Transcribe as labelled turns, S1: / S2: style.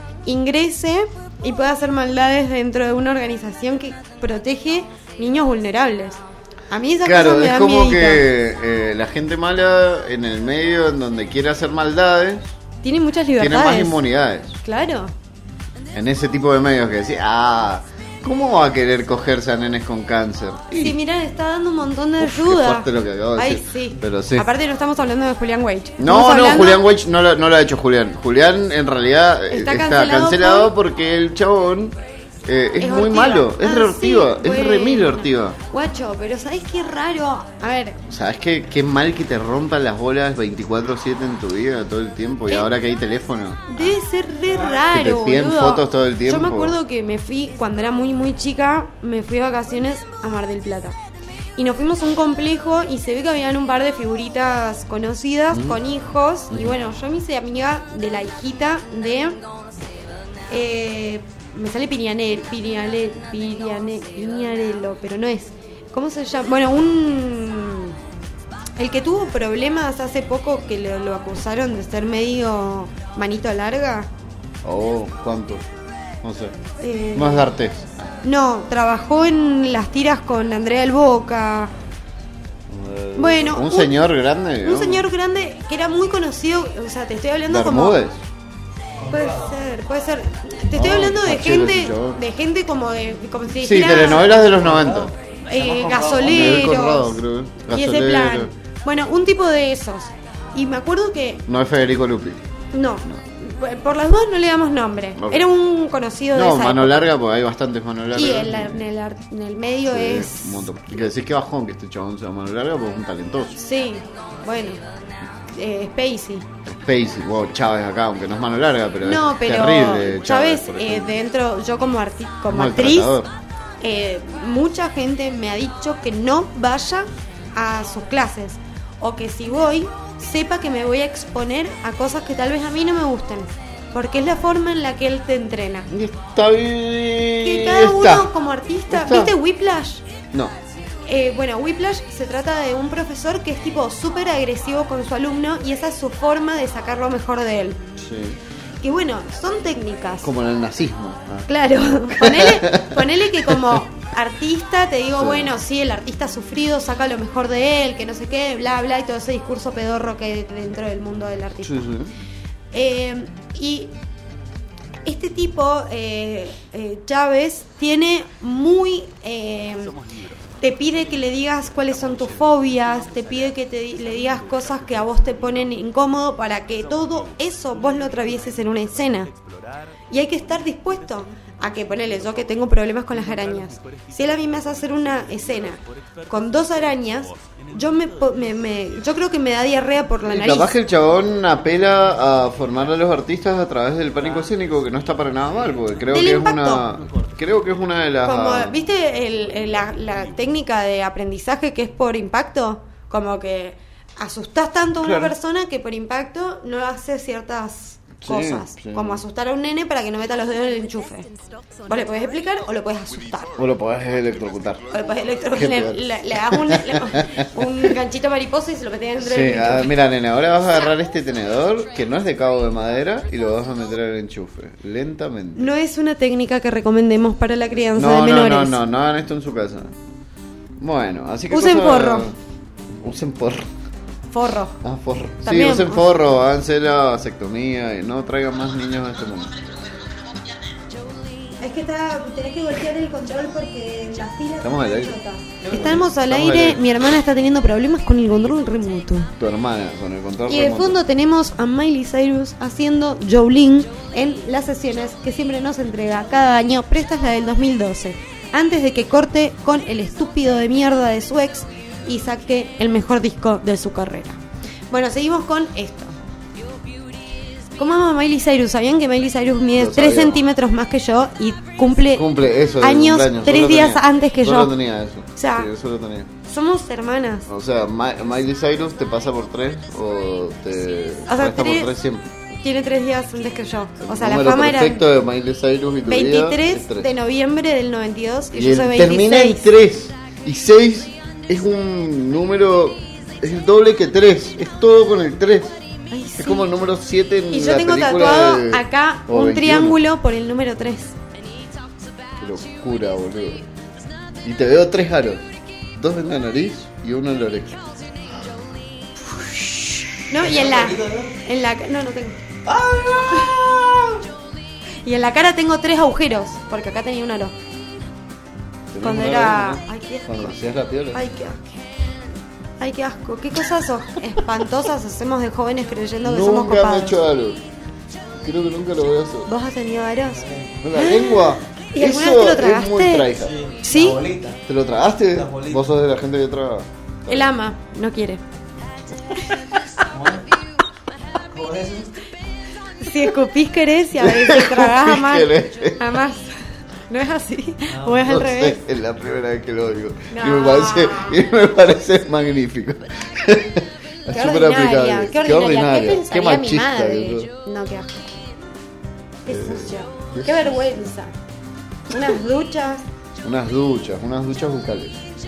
S1: ingrese y pueda hacer maldades dentro de una organización que protege niños vulnerables. A mí esas
S2: Claro,
S1: cosas me
S2: es como
S1: miedito.
S2: que eh, la gente mala en el medio en donde quiere hacer maldades
S1: Tiene muchas
S2: tiene
S1: libertades.
S2: más inmunidades.
S1: Claro.
S2: En ese tipo de medios que decía, ah, ¿Cómo va a querer cogerse a nenes con cáncer?
S1: Sí, mirá, está dando un montón de
S2: Uf, qué
S1: ayuda.
S2: fuerte lo que acabo de
S1: Ay,
S2: decir.
S1: sí.
S2: Pero sí.
S1: Aparte no estamos hablando de Julián Wage.
S2: No, no, Julián Wage no lo, no lo ha hecho Julián. Julián en realidad eh,
S1: Está
S2: está,
S1: cancelado
S2: cancelado,
S1: por-
S2: porque el chabón eh, es,
S1: Es
S2: muy
S1: ortiva.
S2: malo. Es
S1: Ah,
S2: re ortiva.
S1: sí,
S2: es re
S1: bueno.
S2: mil ortiva.
S1: Guacho, pero ¿sabés qué raro? A ver,
S2: ¿Sabes qué, qué mal que te rompan las bolas 24-7 en tu vida todo el tiempo? Y
S1: Eh,
S2: ahora que hay teléfono.
S1: debe ser re raro.
S2: Que te piden
S1: boludo.
S2: fotos todo el
S1: Yo me
S2: tiempo.
S1: acuerdo que me fui, cuando era muy, muy chica, me fui de vacaciones a Mar del Plata. Y nos fuimos a un complejo y se ve que habían un par de figuritas conocidas con hijos. Y bueno, yo me hice amiga de la hijita de. eh, me sale Pirianel, Piriale, Piriane- Piriarello, pero no es. ¿Cómo se llama? Bueno, un. El que tuvo problemas hace poco que lo, lo acusaron de ser medio manito larga.
S2: Oh, ¿cuánto? No sé.
S1: Eh,
S2: Más darte.
S1: No, trabajó en las tiras con Andrea del Boca. Bueno,
S2: ¿Un
S1: un-
S2: señor grande?
S1: Un
S2: ¿no?
S1: señor grande que era muy conocido, o sea, te estoy hablando como... Puede ser, puede ser. Te estoy
S2: Oh,
S1: hablando de gente, de gente como de, como si
S2: Sí,
S1: dijera,
S2: telenovelas de los 90.
S1: eh, gasoleros
S2: creo.
S1: y ese
S2: Gasolero.
S1: plan. Bueno, un tipo de esos. Y me acuerdo que
S2: No es Federico Lupi.
S1: no, por las dos no le damos nombre.
S2: Ok.
S1: Era un conocido de
S2: No,
S1: esa
S2: mano
S1: época.
S2: larga, porque hay bastantes mano larga.
S1: Y en, la- en el, ar- en el medio
S2: Sí,
S1: es
S2: un montón. Y que decís que bajón que este chabón sea mano larga, porque es un talentoso.
S1: Sí, bueno, eh, Spacey.
S2: Spacey, wow, Chávez acá, aunque no es mano larga, pero
S1: No,
S2: es
S1: pero
S2: terrible.
S1: Chávez, eh, dentro, yo como, arti como actriz, eh, mucha gente me ha dicho que no vaya a sus clases. O que si voy, sepa que me voy a exponer a cosas que tal vez a mí no me gusten. Porque es la forma en la que él te entrena.
S2: Está bien.
S1: Que cada
S2: está.
S1: uno como artista,
S2: Está.
S1: ¿viste Whiplash?
S2: No.
S1: Eh, bueno, Whiplash se trata de un profesor que es tipo súper agresivo con su alumno y esa es su forma de sacar lo mejor de él.
S2: Sí.
S1: Que bueno, son técnicas.
S2: Como en el nazismo.
S1: Claro, ponele, ponele que como artista te digo,
S2: Sí.
S1: bueno, sí, el artista sufrido saca lo mejor de él, que no sé qué, bla, bla, y todo ese discurso pedorro que hay dentro del mundo del artista.
S2: Sí, sí.
S1: Eh, y este tipo, eh, eh, Chávez, tiene muy... eh, te pide que le digas cuáles son tus fobias, te pide que te, le digas cosas que a vos te ponen incómodo para que todo eso vos lo atravieses en una escena. Y hay que estar dispuesto a que ponele yo que tengo problemas con las arañas. Si él a mí me hace hacer una escena con dos arañas, yo me, me- me- yo creo que me da diarrea por la nariz.
S2: capaz que el chabón apela a formar a los artistas a través del pánico escénico, que no está para nada mal, porque creo
S1: Del
S2: que
S1: impacto.
S2: es una. Creo que es una de las.
S1: Como, ¿viste el- el- la, la técnica de aprendizaje que es por impacto? Como que asustás tanto a una
S2: Claro.
S1: persona que por impacto no hace ciertas cosas.
S2: sí.
S1: Como asustar a un nene para que no meta los dedos en el enchufe. Vos le podés explicar o lo podés asustar.
S2: O lo podés electrocutar.
S1: O le podés electro-
S2: Qué
S1: le, le- le das un, le- un ganchito mariposa y se lo metés dentro
S2: Sí,
S1: del
S2: ah,
S1: enchufe.
S2: mira, nene, ahora vas a agarrar este tenedor que no es de cabo de madera y lo vas a meter al enchufe, lentamente.
S1: No es una técnica que recomendemos para la crianza
S2: No,
S1: de
S2: no,
S1: menores.
S2: no, no, no hagan esto en su casa. Bueno, así que.
S1: Usen
S2: cosa-
S1: forro.
S2: Usen porro.
S1: Forro.
S2: Ah, forro.
S1: También,
S2: sí, usen forro, háganse la vasectomía y no traigan más niños a este mundo.
S1: Es que está, tenés que golpear el control porque pilas
S2: Estamos al aire.
S1: Estamos al
S2: Estamos
S1: aire,
S2: aire.
S1: mi hermana está teniendo problemas con el control remoto.
S2: Tu hermana con el control
S1: Y de
S2: remoto.
S1: fondo tenemos a Miley Cyrus haciendo Jolene en las sesiones que siempre nos entrega cada año, pero esta es la del 2012, antes de que corte con el estúpido de mierda de su ex y saque el mejor disco de su carrera. Bueno, seguimos con esto. ¿Cómo amo a Miley Cyrus? ¿Sabían que Miley Cyrus mide
S2: Lo
S1: 3
S2: sabíamos.
S1: centímetros más que yo y cumple,
S2: Cumple eso. de
S1: años,
S2: cumpleaños,
S1: tres
S2: solo
S1: días
S2: tenía-
S1: antes que
S2: solo
S1: yo?
S2: tenía eso.
S1: O sea,
S2: Sí, eso lo tenía.
S1: Somos hermanas.
S2: O sea, Ma- Miley Cyrus te pasa por tres o te
S1: O sea,
S2: resta
S1: tres-
S2: por tres siempre.
S1: Tiene tres días antes que yo. O sea, la
S2: número
S1: fama era
S2: perfecto de Miley Cyrus y tu vida es
S1: 23
S2: tres.
S1: de noviembre del 92 y,
S2: Y
S1: yo soy
S2: termina en
S1: 26.
S2: 3. Y 6 es un número. Es el doble que 3. Es todo con el 3.
S1: Ay, sí.
S2: Es como el número 7 en
S1: Y yo
S2: la
S1: tengo tatuado
S2: de-
S1: acá un
S2: 21.
S1: triángulo por el número 3.
S2: Qué locura, boludo. Y te veo tres aros. Dos en la nariz y uno en la oreja.
S1: ¿No? Y en la. En la no, no tengo. Y en la cara tengo tres agujeros, porque acá tenía un aro.
S2: ¿Tenés
S1: Cuando era.
S2: vez, no?
S1: Ay, qué asco.
S2: Cuando hacías la piola.
S1: Ay, qué asco. Ay, qué asco. ¿Qué cosas espantosas hacemos de jóvenes creyendo que somos
S2: Nunca me he
S1: copados?
S2: hecho algo. Creo que nunca lo voy a hacer.
S1: ¿Vos has tenido varios?
S2: ¿No la lengua?
S1: ¿Y alguna
S2: Eso
S1: vez te lo
S2: es muy.
S1: ¿Sí?
S3: La bolita.
S2: ¿Te lo tragaste? Vos sos de la gente que traga.
S1: Él ama, no quiere.
S3: ¿Cómo es?
S1: Si escupís querés y a veces tragás a más. ¿No es así?
S3: No,
S1: ¿O es al
S2: No
S1: revés?
S2: sé, es la primera vez que lo digo.
S1: No.
S2: Y me parece, y me parece magnífico.
S1: Qué
S2: súper aplicable.
S1: qué ordinaria. ¿Qué
S2: Qué machista.
S1: No, qué asco. Qué sucio.
S2: qué
S1: Qué vergüenza. Unas duchas.
S2: Unas duchas, unas duchas bucales.